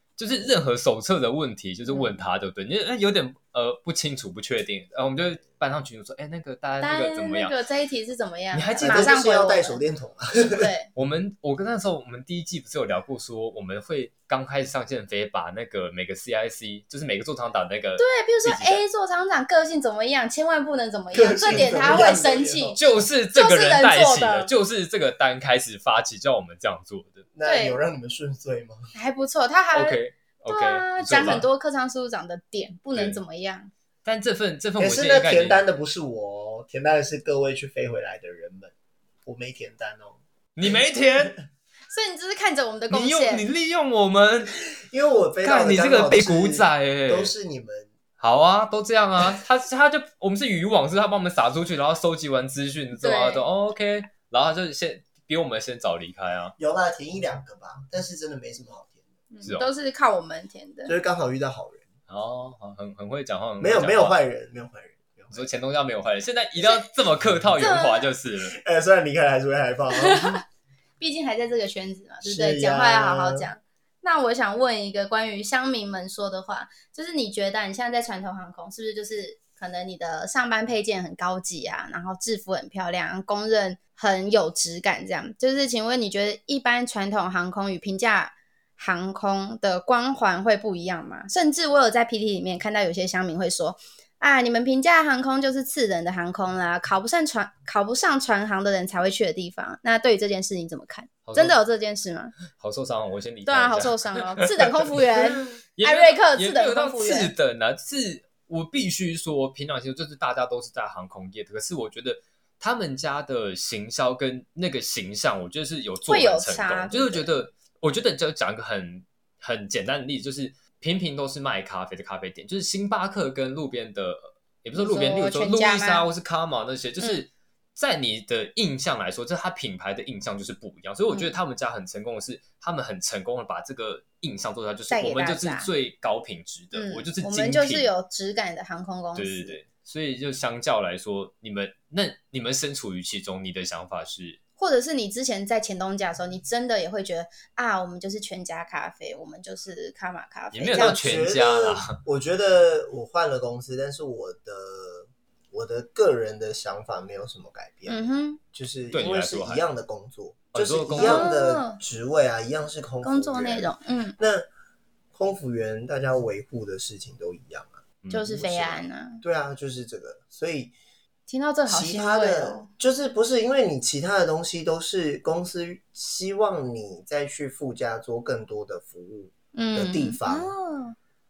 就是任何手册的问题，就是嗯问他，对不对？你呃有点呃不清楚、不确定，然后我们就班上群主说，哎，那个大家大那家个怎么那样？个这一题是怎么样？你还记得马上是回要我带们手电筒啊？ 对，我们我跟那时候我们第一季不是有聊过，说我们会刚开始上线飞，把那个每个 C I C，就是每个做厂党那个，对，比如说自己讲 A 做厂长个性怎么样，千万不能怎么个样，性这点怎么他样会这生点气哦。就是这个就是人带做起的，的就是这个单开始发起叫我们这样做的。那对有让你们顺遂吗？还不错，他还 OK 对啊， OK，讲很。多客舱事务长的点，不能怎么样。但这份这份可文件是应那该已经填单的不是我哦，填单的是各位去飞回来的人们，我没填单哦，你没填，所以你就是看着我们的贡你用你献，利用我们，因为我飞到看的你这刚个好都被是古仔哎、都是你们好啊，都这样啊，他他就我们是渔网，是他帮我们撒出去，然后收集完资讯之后啊，对都、哦、OK，然后他就先比我们先早离开啊，有啦，填一两个吧，但是真的没什么好填的，嗯是哦都是靠我们填的就。是刚好遇到好人，哦，好很很会讲话，很会没有讲话没有，坏人，没有坏人。没有坏你人说前东家没有坏人，现在一定要这么客套圆滑就是了。哎，虽然离开了还是会害怕啊。毕竟还在这个圈子嘛，对不对？是呀讲话要好好讲。那我想问一个关于乡民们说的话，就是你觉得你嗯现在在传统航空是不是就是可能你的上班配件很高级啊，然后制服很漂亮，公认很有质感，这样？就是请问你觉得一般传统航空与平价航空的光环会不一样吗？甚至我有在 PT 里面看到有些乡民会说。啊，你们平价航空就是次人的航空啦，考不上船考不上船航的人才会去的地方。那对于这件事你怎么看？好真的有这件事吗？好受伤哦，我先离开对一下。啊，好受伤哦！ 次等空服 员，也艾没有瑞克次也没等有到空服员次等啊，是我必须说，平常其实就是大家都是在航空业的，可是我觉得他们家的行销跟那个形象，我觉得是有做会有很成差功，就是觉对不得，我觉得就讲一个很很简单的例子，就是平平都是卖咖啡的咖啡店，就是星巴克跟路边的，也不是说路边，你例说如说全路易家莎吗或是卡玛那些，就是。嗯在你的印象来说，这它品牌的印象就是不一样，所以我觉得嗯他们家很成功的是，他们很成功的把这个印象做出来，就是带给我们就是大家最高品质的，嗯，我就是我精们品就是有质感的航空公司。对对对，所以就相较来说，你们那你们身处于其中，你的想法是或者是你之前在前东家的时候，你真的也会觉得啊，我们就是全家咖啡，我们就是卡玛咖啡，也没有这到样全家啦我觉得我换了公司，但是我的我的个人的想法没有什么改变，嗯哼，就是对因你为来是说一还样的工作，哦就你是说工一作样的职位啊，一样是空服哦工作员内。啊容，嗯，那空服员大家维护的事情都一样啊，嗯就是是飞安啊。对啊，就是这个，所以听到这好其欣他慰的哦，就是不是因为你其他的东西都是公司希望你再去附加做更多的服务，嗯，地方哦